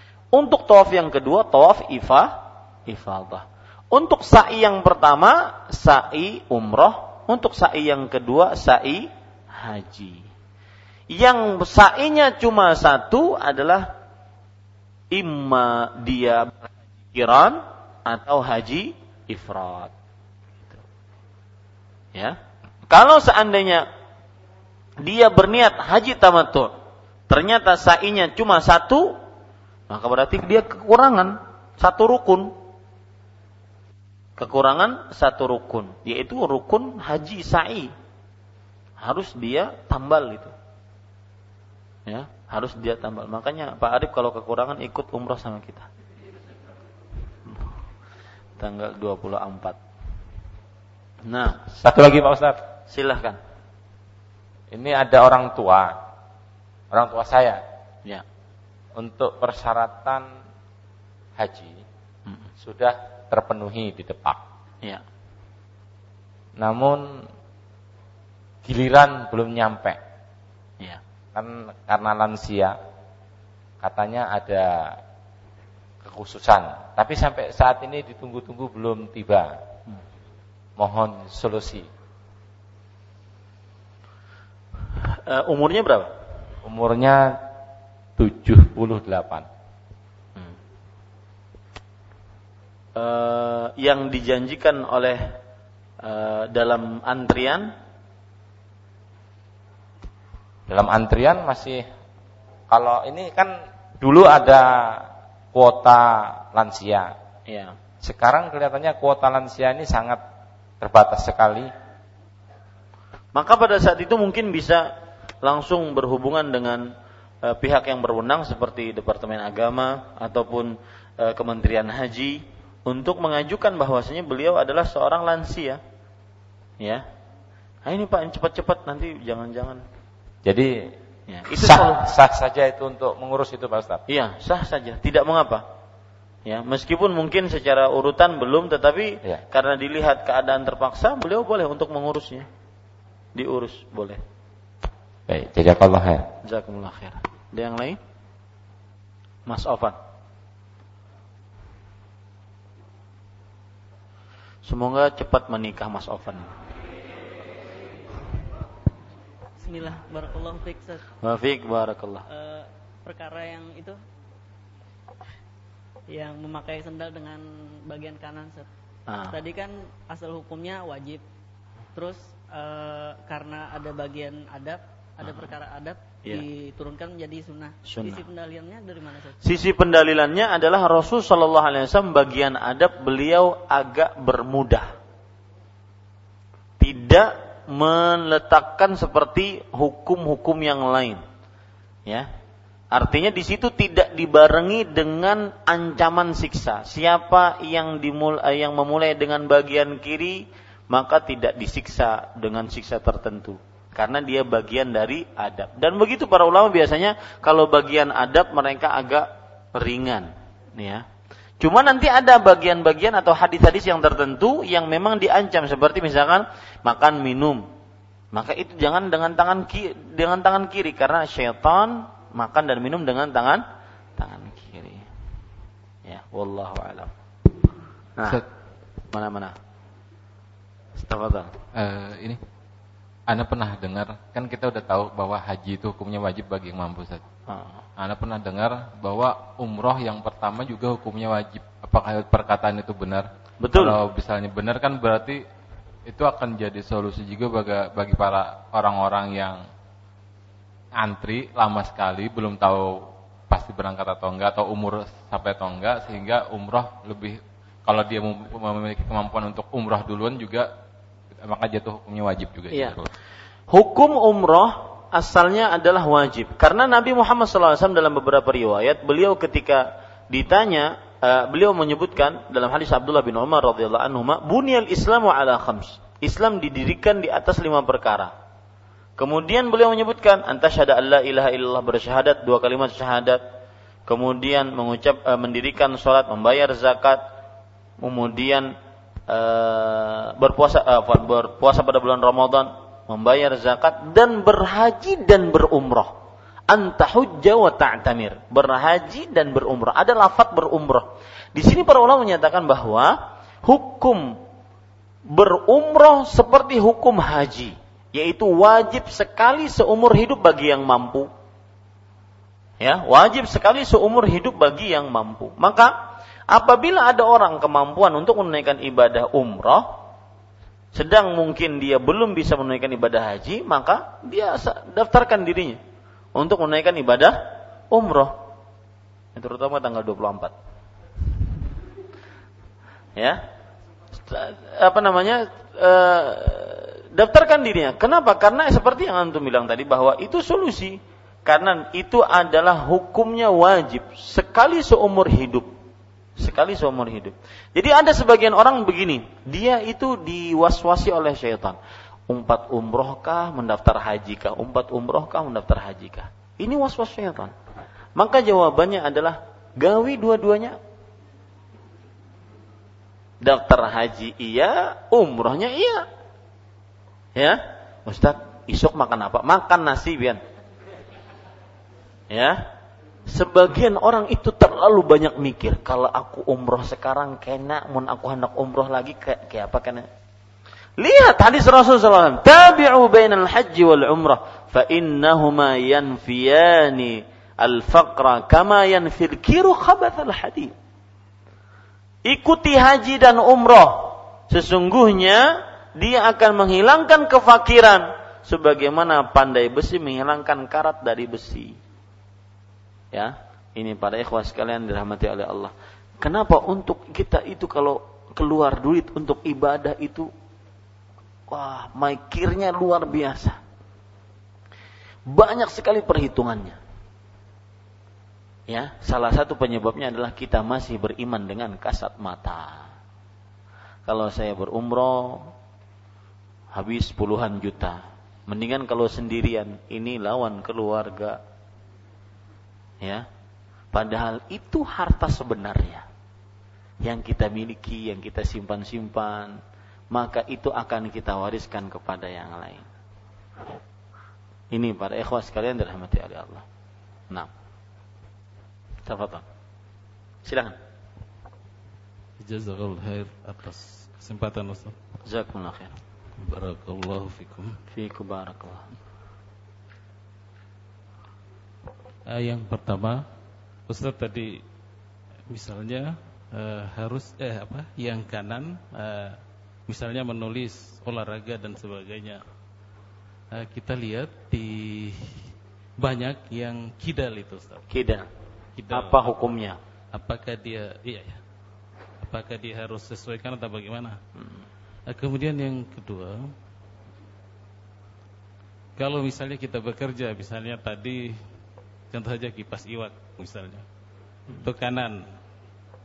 Untuk tawaf yang kedua tawaf ifa ifadah. Untuk sa'i yang pertama sa'i umroh, untuk sa'i yang kedua sa'i haji. Yang sa'inya cuma satu adalah imma dia kiran atau haji ifrat. Gitu. Ya. Kalau seandainya dia berniat haji tamattu, ternyata sa'inya cuma satu, maka berarti dia kekurangan satu rukun. Kekurangan satu rukun, yaitu rukun haji sa'i. Harus dia tambal itu. Ya, harus dia tambal. Makanya Pak Arif kalau kekurangan ikut umroh sama kita tanggal 24. Nah, Satu lagi Pak Ustaz. silahkan. Ini ada orang tua, orang tua saya, Ya. untuk persyaratan haji Mm, sudah terpenuhi di Depak. Ya. Namun giliran belum nyampe. Ya. Kan karena lansia katanya ada kekhususan. Tapi sampai saat ini ditunggu-tunggu belum tiba. Hmm. Mohon solusi. Eh, umurnya berapa? Umurnya 78. Hmm. Eh, yang dijanjikan oleh eh, dalam antrian Dalam antrian masih kalau ini kan dulu ada kuota lansia. ya. Sekarang kelihatannya kuota lansia ini sangat terbatas sekali. Maka pada saat itu mungkin bisa langsung berhubungan dengan eh, pihak yang berwenang seperti Departemen Agama ataupun eh, Kementerian Haji untuk mengajukan bahwasanya beliau adalah seorang lansia. Ya. Nah, ini Pak, cepat-cepat nanti jangan-jangan. Jadi Ya, itu sah, sah saja itu untuk mengurus itu Pak Ustaz. Iya, sah saja, tidak mengapa. Ya, meskipun mungkin secara urutan belum, tetapi Ya. karena dilihat keadaan terpaksa, beliau boleh untuk mengurusnya. Diurus, boleh. Baik, jazakallah khair. Jazakumullah khair. Ada yang lain? Mas Ofan. Semoga cepat menikah Mas Ofan. Bismillah, barakallahu fiik, Ustaz. Wafiq barakallah. Eh, perkara yang itu yang memakai sendal dengan bagian kanan, Ustaz. Ah. Tadi kan asal hukumnya wajib. Terus eh, karena ada bagian adab, ada perkara adab Iya. diturunkan menjadi sunnah. Sunnah. Sisi pendalilannya dari mana, Ustaz? Sisi pendalilannya adalah Rasul Shallallahu Alaihi Wasallam bagian adab beliau agak bermudah, tidak meletakkan seperti hukum-hukum yang lain, ya. Artinya di situ tidak dibarengi dengan ancaman siksa. Siapa yang dimul eh, yang memulai dengan bagian kiri maka tidak disiksa dengan siksa tertentu karena dia bagian dari adab. Dan begitu para ulama biasanya kalau bagian adab mereka agak ringan, ya. Cuma nanti ada bagian-bagian atau hadis-hadis yang tertentu yang memang diancam seperti misalkan makan minum Maka itu jangan dengan tangan kiri, dengan tangan kiri karena syaitan makan dan minum dengan tangan tangan kiri. Ya, wallahu alam. Nah, mana-mana. Uh, ini anda pernah dengar, kan kita udah tahu bahwa haji itu hukumnya wajib bagi yang mampu Ustaz. Uh. Anda pernah dengar bahwa umroh yang pertama juga hukumnya wajib. Apakah perkataan itu benar? Betul. Kalau misalnya benar kan berarti itu akan jadi solusi juga bagi, bagi para orang-orang yang antri lama sekali belum tahu pasti berangkat atau enggak atau umur sampai atau enggak sehingga umroh lebih kalau dia memiliki kemampuan untuk umroh duluan juga maka jatuh hukumnya wajib juga. Iya. Hukum umroh asalnya adalah wajib. Karena Nabi Muhammad SAW dalam beberapa riwayat beliau ketika ditanya uh, beliau menyebutkan dalam hadis Abdullah bin Umar radhiyallahu anhu bunyal Islamu ala khams. Islam didirikan di atas lima perkara. Kemudian beliau menyebutkan antasyhadu alla ilaha illallah bersyahadat dua kalimat syahadat. Kemudian mengucap uh, mendirikan salat membayar zakat. Kemudian Eh, berpuasa uh, berpuasa pada bulan Ramadan, membayar zakat dan berhaji dan berumrah. Anta hujja wa ta'tamir. Berhaji dan berumrah. Ada lafaz berumrah. Di sini para ulama menyatakan bahwa hukum berumrah seperti hukum haji, yaitu wajib sekali seumur hidup bagi yang mampu. Ya, wajib sekali seumur hidup bagi yang mampu. Maka Apabila ada orang kemampuan untuk menunaikan ibadah umroh, sedang mungkin dia belum bisa menunaikan ibadah haji, maka dia daftarkan dirinya untuk menunaikan ibadah umroh. Terutama tanggal 24. Ya. Apa namanya? E, daftarkan dirinya. Kenapa? Karena seperti yang antum bilang tadi bahwa itu solusi. Karena itu adalah hukumnya wajib sekali seumur hidup sekali seumur hidup. Jadi ada sebagian orang begini, dia itu diwaswasi oleh syaitan. Umpat umrohkah, mendaftar hajikah? Umpat umrohkah, mendaftar hajikah? Ini waswas syaitan. Maka jawabannya adalah gawi dua-duanya. Daftar haji iya, umrohnya iya. Ya, Ustaz, isuk makan apa? Makan nasi, Bian. Ya, Sebagian orang itu terlalu banyak mikir. Kalau aku umroh sekarang kena, mun aku hendak umroh lagi kayak, kayak apa kena? Lihat hadis Rasulullah SAW. Tabi'u bainal haji wal umrah. Fa innahuma yanfiyani al-faqra kama yanfil kiru khabath al-hadid. Ikuti haji dan umroh. Sesungguhnya dia akan menghilangkan kefakiran. Sebagaimana pandai besi menghilangkan karat dari besi. Ya, ini para ikhwah sekalian dirahmati oleh Allah. Kenapa untuk kita itu kalau keluar duit untuk ibadah itu wah, mikirnya luar biasa. Banyak sekali perhitungannya. Ya, salah satu penyebabnya adalah kita masih beriman dengan kasat mata. Kalau saya berumroh habis puluhan juta. Mendingan kalau sendirian, ini lawan keluarga, Ya. Padahal itu harta sebenarnya yang kita miliki, yang kita simpan-simpan, maka itu akan kita wariskan kepada yang lain. Ini para ikhwas sekalian dirahmati oleh Allah. Nah. Tafadhol. Silakan. Jazakallahu khair atas kesempatan Ustaz. Jazakumullah khair. Barakallahu fikum. Fikum barakallah. Uh, yang pertama, Ustaz tadi misalnya uh, harus eh apa? Yang kanan uh, misalnya menulis olahraga dan sebagainya. Uh, kita lihat di banyak yang kidal itu Ustaz. Kidal. kidal. Apa hukumnya? Apakah dia iya ya. Apakah dia harus sesuaikan atau bagaimana? Hmm. Uh, kemudian yang kedua, kalau misalnya kita bekerja, misalnya tadi Contoh saja kipas iwak misalnya. Untuk kanan